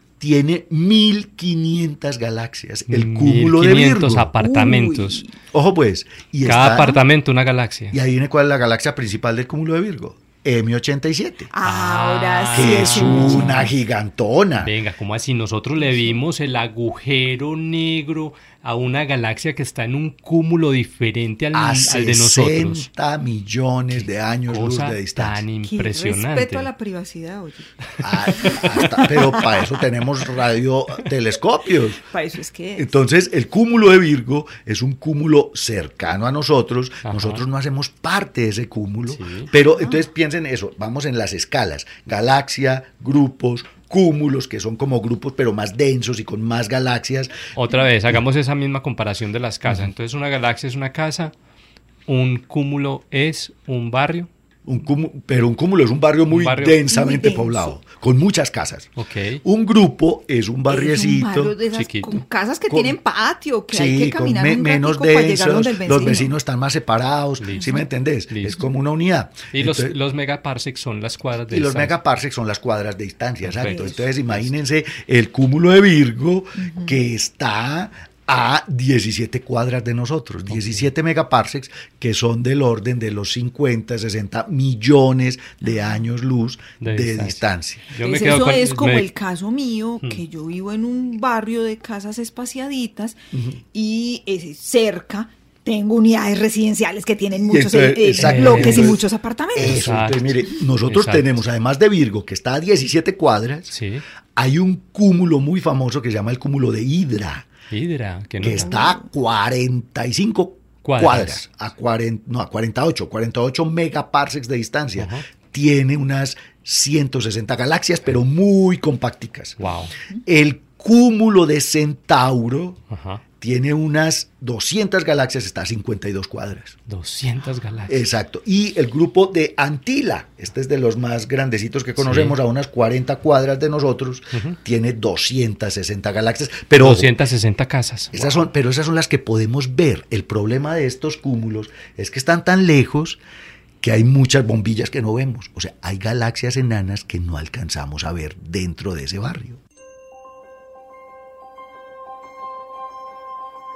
Tiene 1500 galaxias, el cúmulo de 1500 Virgo. apartamentos. Uy. Ojo pues, y Cada está- apartamento una galaxia. y ahí viene cuál es la galaxia principal del cúmulo de Virgo, M87, Ahora Ah, sí. que qué es un chulo. una gigantona. Venga, ¿cómo así? Nosotros le vimos el agujero negro a una galaxia que está en un cúmulo diferente al, A al de nosotros. 60 millones de años luz Cosa de distancia. tan Qué impresionante. Respeto a la privacidad, oye. Ah, hasta- pero para eso tenemos radiotelescopios. Para eso es que. Entonces, el cúmulo de Virgo es un cúmulo cercano a nosotros. Ajá. Nosotros no hacemos parte de ese cúmulo. Sí. Pero entonces piensen eso. Vamos en las escalas. Galaxia, grupos, cúmulos, que son como grupos, pero más densos y con más galaxias. Otra vez, hagamos esa misma comparación de las casas. Entonces, una galaxia es una casa, un cúmulo es un barrio. Un cúmu- pero un cúmulo es un barrio muy barrio- densamente Muy denso. poblado, con muchas casas. Ok. Un grupo es un Es un barriecito. barrio de esas chiquito. Con casas que Con- tienen patio, que hay Sí, que con caminar me- un menos ratico para llegar donde densos, el vecino. los vecinos están más separados, Listo. ¿sí me entendés? Es Listo. como una unidad. Y los, Entonces- los megaparsecs son las cuadras de y los distancia. megaparsecs son las cuadras de distancia, Perfecto. exacto. Entonces imagínense el cúmulo de Virgo que está a 17 cuadras de nosotros, 17 megaparsecs que son del orden de los 50, 60 millones de años luz De de, distancia. distancia. Yo me Pues quedo eso con- es como me- Mm. el caso mío, que yo vivo en un barrio de casas espaciaditas y es cerca Tengo unidades residenciales que tienen muchos entonces, eh, exacto, bloques y entonces- muchos apartamentos. Eso, Exacto. entonces, mire, nosotros Exacto. tenemos, además de Virgo, que está a 17 cuadras, Sí. hay un cúmulo muy famoso que se llama el cúmulo de Hidra, Hidra, que no. que está a 45 Cuadras. cuadras, a, 40, no, a 48, 48 megaparsecs de distancia. Ajá. Tiene unas 160 galaxias, pero muy compacticas. Wow. El cúmulo de Centauro Ajá. tiene unas 200 galaxias, está a 52 cuadras. 200 galaxias. Exacto. Y el grupo de Antila, este es de los más grandecitos que conocemos, Sí. a unas 40 cuadras de nosotros, Ujú. tiene 260 galaxias. Pero, ojo, 260 casas. esas son, pero esas son las que podemos ver. El problema de estos cúmulos es que están tan lejos que hay muchas bombillas que no vemos. O sea, hay galaxias enanas que no alcanzamos a ver dentro de ese barrio.